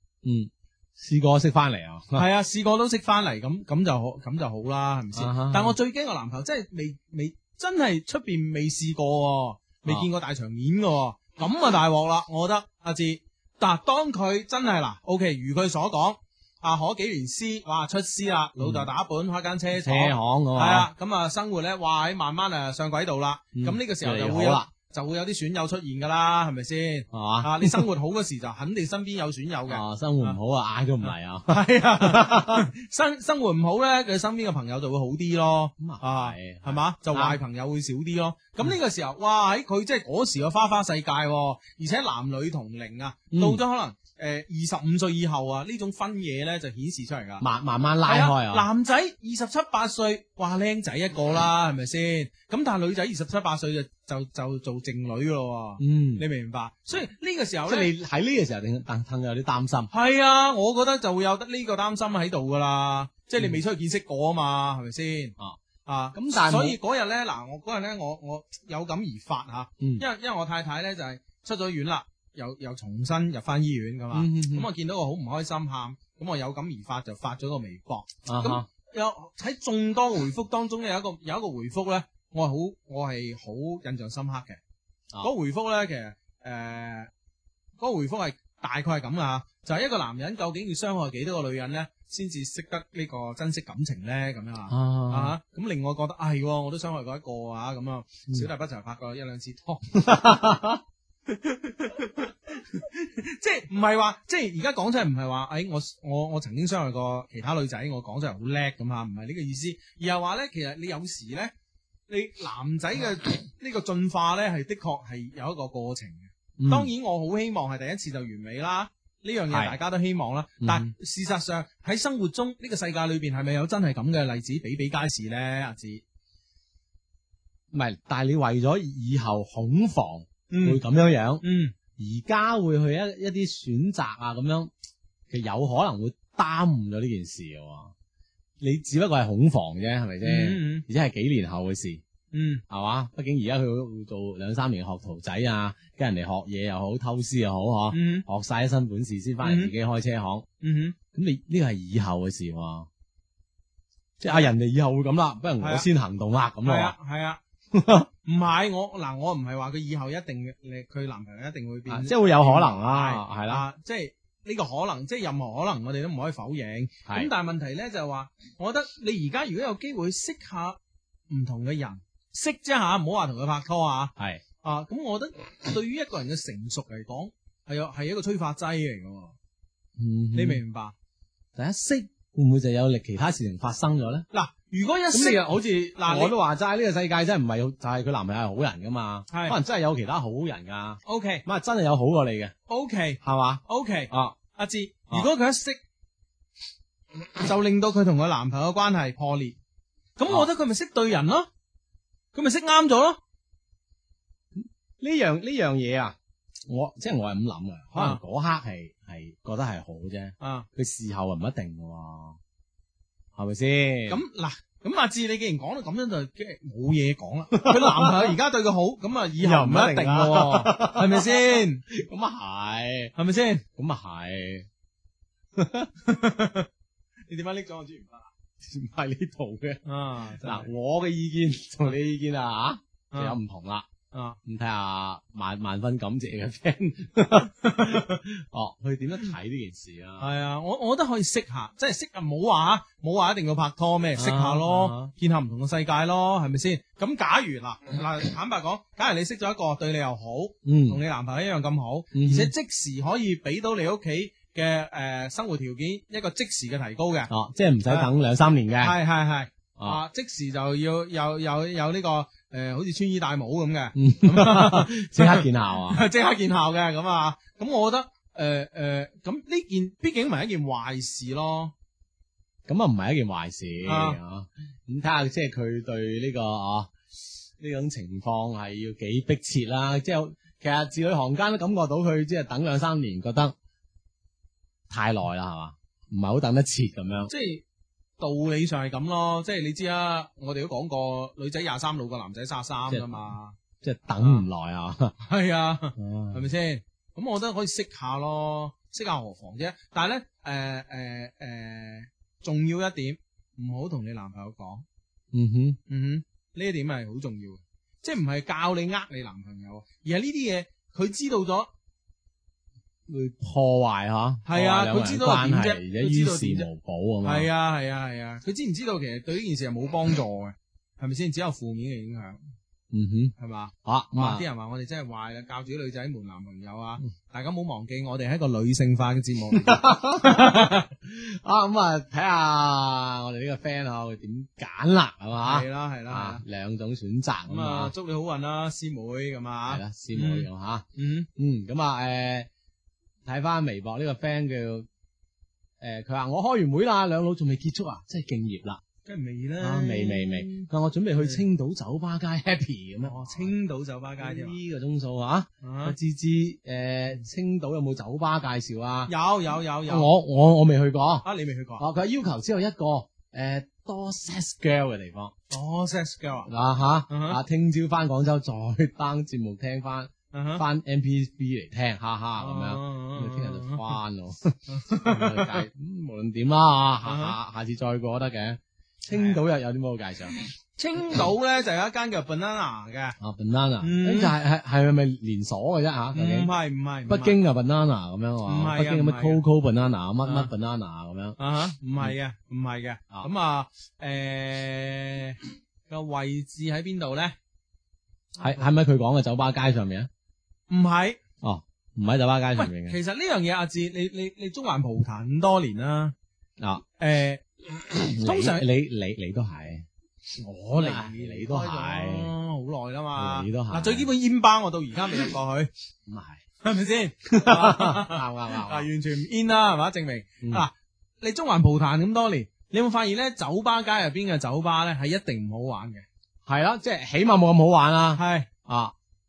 嗯，試過識翻嚟啊，系啊，試過都識翻嚟，咁咁就好，咁就好啦，係咪啊哈先？但我最驚我男朋友真係未未真係出边未試過喎，未啊見過大場面嘅喎，咁啊大鑊啦！我覺得阿志，嗱，當佢真係嗱，OK，如佢所講，啊可幾年師，哇出師啦，老豆打本開間車嗯車廠，行係咁啊，啊，咁啊生活咧，哇喺慢慢啊上軌道啦，嗯咁呢個時候越嚟越就好會有啦就會有啲損友出現噶啦，係咪先？係嘛？啊，你生活好嗰時就肯定身邊有損友嘅。啊，生活唔好啊，嗌都唔嚟啊，系啊，生生活唔好咧，佢身邊嘅朋友就會好啲咯，咁啊，係係嘛，就壞朋友會少啲咯。嗯咁呢個時候，哇，喺佢即係嗰時嘅花花世界喎，而且男女同齡啊，嗯到咗可能诶二十五歲以後啊，呢種分野咧就顯示出嚟噶。慢慢慢拉係開啊，男仔二十七八歲，哇，靚仔一個啦，嗯係咪先？咁但係女仔二十七八歲就就就做剩女咯喎，嗯，你明唔明白？所以呢個時候即係咧。你喺呢個時候，你等等有啲擔心。系啊，我覺得就會有得呢個擔心喺度噶啦，即係你未出去見識過啊嘛，係咪先？啊啊，咁但係冇所以嗰日咧，嗱，我嗰日咧，我我有感而發吓，嗯因為因為我太太咧就係出咗院啦，又又重新入翻醫院噶嘛，咁、咁我見到我好唔開心喊，咁我有感而發就發咗個微博，啊哈，有喺眾多回覆當中咧有一個有一個回覆咧，我係好我係好印象深刻嘅。啊嗰、回覆咧其實誒，呃嗰、回覆係大概係咁啊，就係、一個男人究竟要傷害幾多個女人咧，先至識得呢個珍惜感情咧咁樣啊。啊，啊！咁令我覺得啊係喎、我都傷害過一個啊，咁啊，嗯小弟不才拍過一兩次 拖，即係唔係話，即係而家講出嚟唔係話，誒、哎我我我曾經傷害過其他女仔，我講出嚟好叻咁嚇，唔係呢個意思，而係話咧，其實你有時咧，你男仔嘅 呢個進化咧，係的確係有一個過程嘅。嗯當然我好希望係第一次就完美啦。呢樣嘢係大家都希望啦，嗯但事實上喺生活中呢個世界裏邊係咪有真係咁嘅例子比比皆是呢？阿志，唔係，但係你為咗以後恐防會嗯咁樣樣，嗯，而家會去一一啲選擇啊咁樣，其實有可能會耽誤咗呢件事嘅喎。你只不過係恐防啫，係咪先？嗯而且係幾年後嘅事，嗯係嘛？畢竟而家佢會做兩三年學徒仔啊，跟人哋學嘢又好，偷師又好，嗬，嗯學晒一身本事先翻嚟自己開車行。嗯咁你呢個係以後嘅事喎，即係啊人哋以後會咁啦，不如係啊我先行動啦咁嗯，係啊啊，係 啊，唔係我嗱，我唔係話佢以後一定你佢男朋友一定會啊變，即係會有可能啦，係啦，啊，即係呢個可能，即係任何可能，我哋都唔可以否認。咁係但係問題咧就係話，我覺得你而家如果有機會識下唔同嘅人，識啫下，唔好話同佢拍拖啊。係啊，咁我覺得對於一個人嘅成熟嚟講，係有係一個催化劑嚟嘅喎，你你明唔明白？嗯第一識會唔會就有力其他事情發生咗咧？嗱，如果一咁你識又好似嗱你我都話齋，呢個世界真係唔係有就係佢男朋友係好人噶嘛，可係能真係有其他好人噶， ，OK 咁啊真係有好過你嘅， OK 係嘛？ OK，啊，阿志，啊如果佢一識啊就令到佢同佢男朋友嘅關係破裂，咁我覺得佢咪識對人咯，佢咪識啱咗咯。呢樣呢樣嘢啊，我即係我係咁諗嘅，可能啊嗰刻係係覺得係好啫，啊，佢事後啊唔一定嘅喎，係咪先？咁嗱，咁阿志，你既然講到咁樣就即係冇嘢講啦。佢男朋友而家對 佢好，咁啊以後唔一定啊咯，係咪 先？ 咁啊係，係咪先？咁啊係，你點解拎咗我支鉛筆唔係呢度嘅。啊？嗱，我嘅意見同你嘅意見啊吓，就有啊唔同啦。啊，咁睇下萬萬分感謝嘅 friend，哦， 佢點樣睇呢件事啊？係啊，我我覺得可以識下，即係識啊，冇話冇話一定要拍拖咩，識下啊咯啊，嗯見下唔同嘅世界咯，係咪先？咁假如嗱嗱，坦白講，假如你識咗一個對你又好，同嗯，你男朋友一樣咁好，嗯而且即時可以俾到你屋企嘅誒生活條件一個即時嘅提高嘅，哦，即係唔使等兩三年嘅，啊係係係啊啊，即時就要有有有呢個誒，好似穿衣戴帽咁嘅，嗯 即刻見效啊！ 即刻見效嘅咁啊，咁我覺得誒誒，咁呢件畢竟唔係一件壞事咯，咁啊，唔係一件壞事啊啊。咁睇下，即係佢對呢、個啊呢種情況係要幾迫切啦。即係其實字裏行間都感覺到佢即係等兩三年，覺得太耐啦，係嘛？唔係好等得切咁樣。即係。道理上係咁咯，即係你知啊，我哋都講過，女仔廿三老過男仔卅三噶嘛，即係等唔耐啊！ 係啊。係嗯咪先？咁我覺得可以識下咯，識下何妨啫。但係咧，誒誒誒，重要一點，唔好同你男朋友講。哼，嗯哼，呢一點係好重要嘅，即係唔係教你呃你男朋友，而係呢啲嘢佢知道咗，會破壞吓，係啊破壞兩個人佢知道關點啫係，而佢於知道事點啫無補啊嘛。係啊係啊係啊，佢知唔知道其實對呢件事係冇幫助嘅，係咪先？只有負面嘅影響，嗯係嘛？哼，啊咁哇！啊 啲，人話我哋真係壞啦，教住啲女仔瞞男朋友啊！大家唔好忘記，我哋係一個女性化嘅節目嚟嘅，啊咁啊，睇下我哋呢個 friend 啊，會點揀啦，係嘛係？啦係啦 係啊啦，。兩種選擇咁咁啊，啊，祝你好運啦，師妹咁啊係。啦，師妹咁吓。嗯，嗯，咁啊，诶，睇翻微博呢個 friend 叫诶，誒佢話我開完會啦，兩老仲未結束啊，真係敬業啦，梗係未啦，啊，未未未，佢話我準備去青島酒吧街 happy 咁樣，嗯哦，青島酒吧街添啊呢個鐘數啊，阿啊，芝芝，诶，青島有冇酒吧介紹啊？有有有有，我我我未去過，哦，啊，你未去過啊？佢話要求只有一個诶多 sex girl 嘅地方，哦，sex girl 啊，嗱吓，嗯哼啊，聽朝翻廣州再 down 節目聽翻。嗯哼翻 M P B 嚟聽，哈啊哈咁樣。咁啊樣你聽日就翻 咯。咁嗯無論點啊啦，下下下次再過都得嘅。青島又有啲咩好介紹？嗯青島咧就有一間叫 banana 嘅，啊，banana，嗯咁就係係係咪連鎖嘅啫吓？究唔竟係唔係唔係北京啊 banana 咁樣唔係啊，啊北京有咩唔係啊 Coco banana 乜乜啊 banana 咁樣。啊哈，唔係嘅，唔係嘅，嗯啊咁啊，誒個位置喺邊度咧？係係咪佢講嘅酒吧街上面啊？唔係，唔喺酒吧街上面喂，嘅其實呢樣嘢阿志，你你你中環蒲壇咁多年啦，啊，誒。通常你你你你都係，我啊你都係好耐啦嘛，你都係啊嗱最基本煙包我到而家未入過去， 咁啊係咪先？ 係，嗱啱啱啱。完全唔煙啦，係嘛？證明嗯嗱，你中環蒲壇咁多年，你有冇發現咧？酒吧街入邊嘅酒吧咧係一定唔好玩嘅，係啦，即係起碼冇咁好玩啦。係啊，